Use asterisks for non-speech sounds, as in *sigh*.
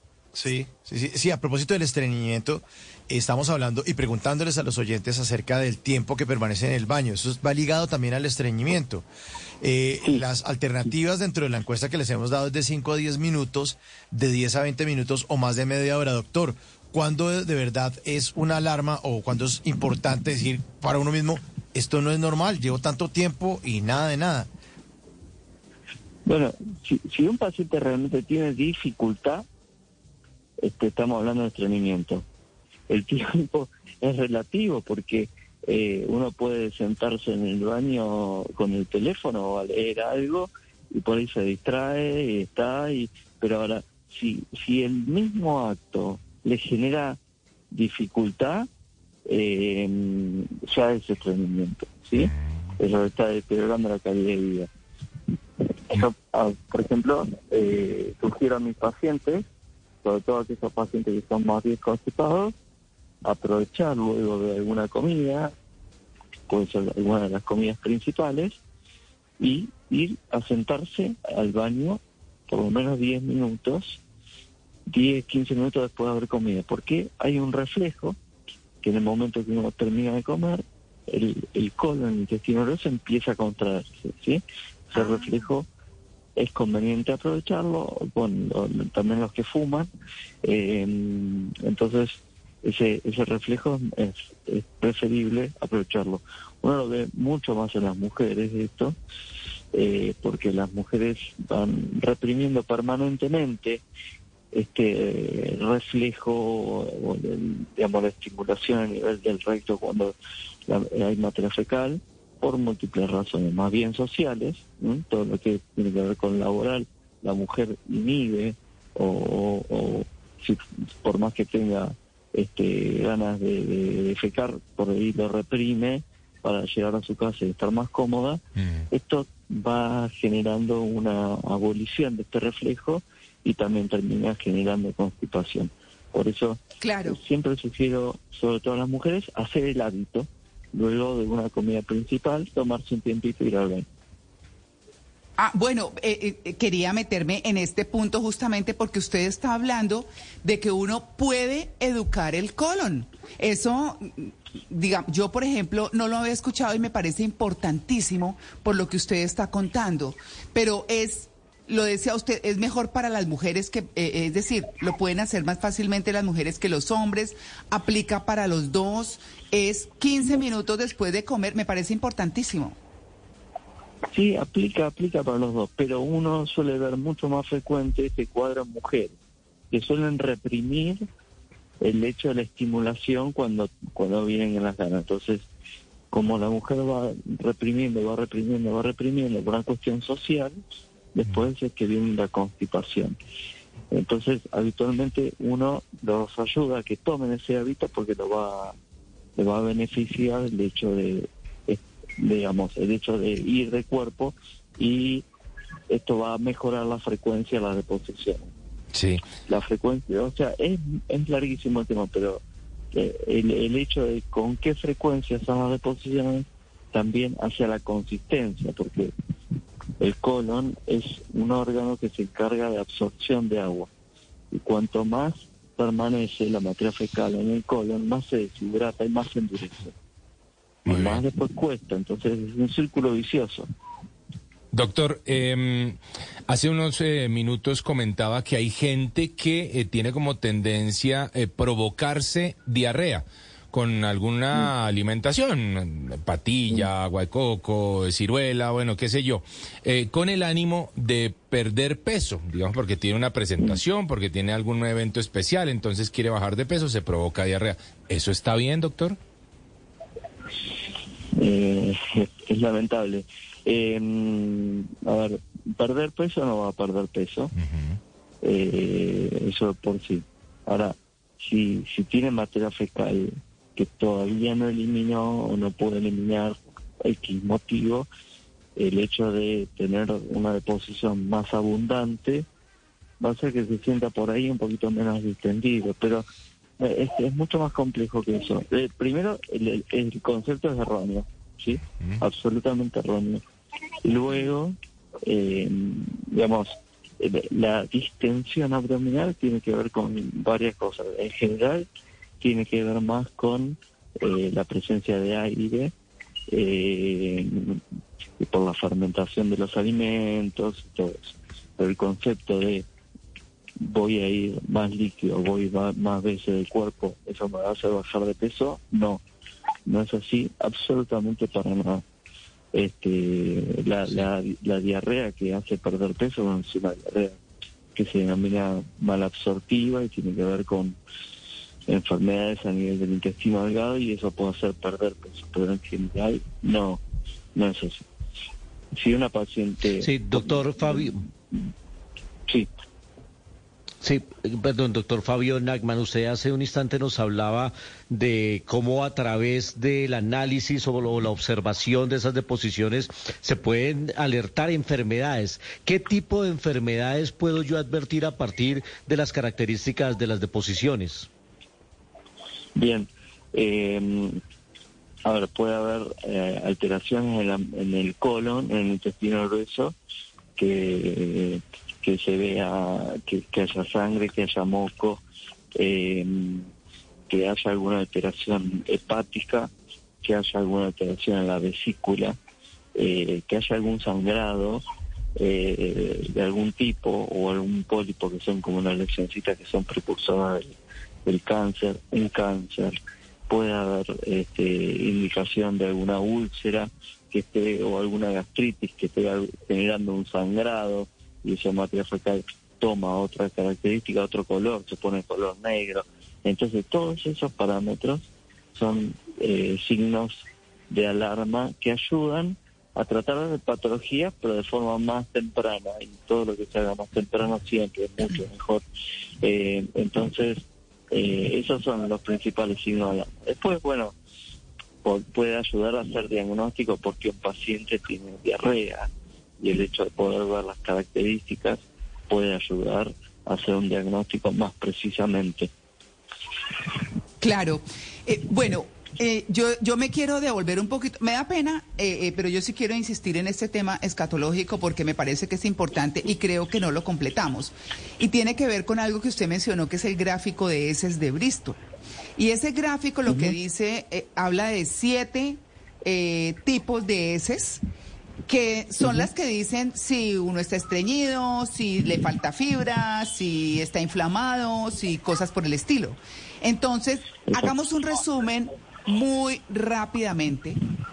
Sí, sí, sí, sí, a propósito del estreñimiento, estamos hablando y preguntándoles a los oyentes acerca del tiempo que permanece en el baño. Eso va ligado también al estreñimiento. Eh, Sí. Las alternativas dentro de la encuesta que les hemos dado es de 5 a 10 minutos, de 10 a 20 minutos o más de media hora, doctor. ¿Cuándo de- de verdad es una alarma o cuándo es importante decir para uno mismo, esto no es normal, llevo tanto tiempo y nada de nada? Bueno, si, si un paciente realmente tiene dificultad, este, estamos hablando de estreñimiento. El tiempo *laughs* es relativo porque eh, uno puede sentarse en el baño con el teléfono o a leer algo y por ahí se distrae y está, y, pero ahora, si, si el mismo acto le genera dificultad, eh, ya es estreñimiento, ¿sí? Eso está deteriorando la calidad de vida. Yo, ah, por ejemplo, eh, sugiero a mis pacientes, sobre todo aquellos pacientes que son más bien constipados, aprovechar luego de alguna comida, puede ser alguna de las comidas principales, y ir a sentarse al baño por lo menos 10 minutos, 10, 15 minutos después de haber comido, porque hay un reflejo que en el momento que uno termina de comer, el, el colon, el intestino grueso empieza a contraerse, ¿sí? Ese reflejo es conveniente aprovecharlo, lo- también los que fuman, eh, entonces ese, ese reflejo es, preferible aprovecharlo. Uno lo ve mucho más en las mujeres esto, eh, porque las mujeres van reprimiendo permanentemente este reflejo digamos la estimulación a nivel del recto cuando la- hay materia fecal por múltiples razones, más bien sociales, todo lo que tiene que ver con laboral, la mujer inhibe o, o- o si, por más que tenga este, ganas de, de- de fecar, por ahí lo reprime para llegar a su casa y estar más cómoda, esto va generando una abolición de este reflejo y también termina generando constipación. Por eso Claro. eh, siempre sugiero, sobre todo a las mujeres, hacer el hábito, luego de una comida principal, tomarse un tiempito y ir al. Ah, bueno, eh, eh, quería meterme en este punto justamente porque usted está hablando de que uno puede educar el colon. Eso, digamos, yo por ejemplo no lo había escuchado y me parece importantísimo por lo que usted está contando. Pero es, lo decía usted, es mejor para las mujeres que, eh, es decir, lo pueden hacer más fácilmente las mujeres que los hombres, aplica para los dos, es 15 minutos después de comer, me parece importantísimo. Sí, aplica, aplica para los dos, pero uno suele ver mucho más frecuente este cuadro en mujeres, que suelen reprimir el hecho de la estimulación cuando, cuando vienen en las ganas. Entonces, como la mujer va reprimiendo, va reprimiendo, va reprimiendo por una cuestión social, después es que viene la constipación. Entonces, habitualmente uno los ayuda a que tomen ese hábito porque lo va, le va a beneficiar el hecho de, digamos, el hecho de ir de cuerpo y esto va a mejorar la frecuencia de las deposiciones. Sí. La frecuencia, o sea, es, es larguísimo el tema, pero eh, el, el hecho de con qué frecuencia son las deposiciones también hacia la consistencia, porque el colon es un órgano que se encarga de absorción de agua. Y cuanto más permanece la materia fecal en el colon, más se deshidrata y más se endurece. Y más después cuesta, entonces es un círculo vicioso. Doctor, eh, hace unos eh, minutos comentaba que hay gente que eh, tiene como tendencia eh, provocarse diarrea con alguna alimentación, patilla, agua de coco, ciruela, bueno, qué sé yo, eh, con el ánimo de perder peso, digamos, porque tiene una presentación, porque tiene algún evento especial, entonces quiere bajar de peso, se provoca diarrea. ¿Eso está bien, doctor? Eh, *laughs* es lamentable. Eh, a ver, perder peso no va a perder peso. Eh, eso por sí. Ahora, si, si tiene materia fecal que todavía no eliminó o no puede eliminar X motivo, el hecho de tener una deposición más abundante va a hacer que se sienta por ahí un poquito menos distendido, pero eh, es, es mucho más complejo que eso. Eh, primero, el, el- el concepto es erróneo, ¿sí? Absolutamente erróneo. Luego, eh, digamos, eh, la distensión abdominal tiene que ver con varias cosas. En general, tiene que ver más con eh, la presencia de aire eh, y por la fermentación de los alimentos y todo eso. Pero el concepto de voy a ir más líquido, voy más veces del cuerpo, eso me va a hacer bajar de peso, no, no es así absolutamente para nada. Este, la, la, la diarrea que hace perder peso bueno, es una diarrea que se denomina malabsortiva y tiene que ver con enfermedades a nivel del intestino delgado y eso puede hacer perder peso, pero en general no, no es así. Si una paciente... Sí, doctor Fabio. Sí. Sí, perdón, doctor Fabio Nagman, usted hace un instante nos hablaba de cómo a través del análisis o la observación de esas deposiciones se pueden alertar enfermedades. ¿Qué tipo de enfermedades puedo yo advertir a partir de las características de las deposiciones? Bien, eh, a ver, puede haber eh, alteraciones en, la- en el colon, en el intestino grueso, que, que se vea, que, haya sangre, que haya moco, eh, que haya alguna alteración hepática, que haya alguna alteración en la vesícula, eh, que haya algún sangrado eh, de algún tipo o algún pólipo que son como una lesioncita que son precursoras del, del cáncer, un cáncer, puede haber este, indicación de alguna úlcera que esté o alguna gastritis que esté generando un sangrado y esa materia fecal toma otra característica, otro color, se pone color negro. Entonces todos esos parámetros son eh, signos de alarma que ayudan a tratar de patologías, pero de forma más temprana, y todo lo que se haga más temprano siempre es mucho mejor. Eh, entonces, eh, esos son los principales signos. Después, bueno, puede ayudar a hacer diagnóstico porque un paciente tiene diarrea y el hecho de poder ver las características puede ayudar a hacer un diagnóstico más precisamente. Claro. Eh, bueno, eh, yo, yo me quiero devolver un poquito, me da pena, eh, pero yo sí quiero insistir en este tema escatológico porque me parece que es importante y creo que no lo completamos. Y tiene que ver con algo que usted mencionó, que es el gráfico de heces de Bristol. Y ese gráfico lo que dice, habla de siete tipos de heces que son las que dicen si uno está estreñido, si le falta fibra, si está inflamado, si cosas por el estilo. Entonces, hagamos un resumen muy rápidamente,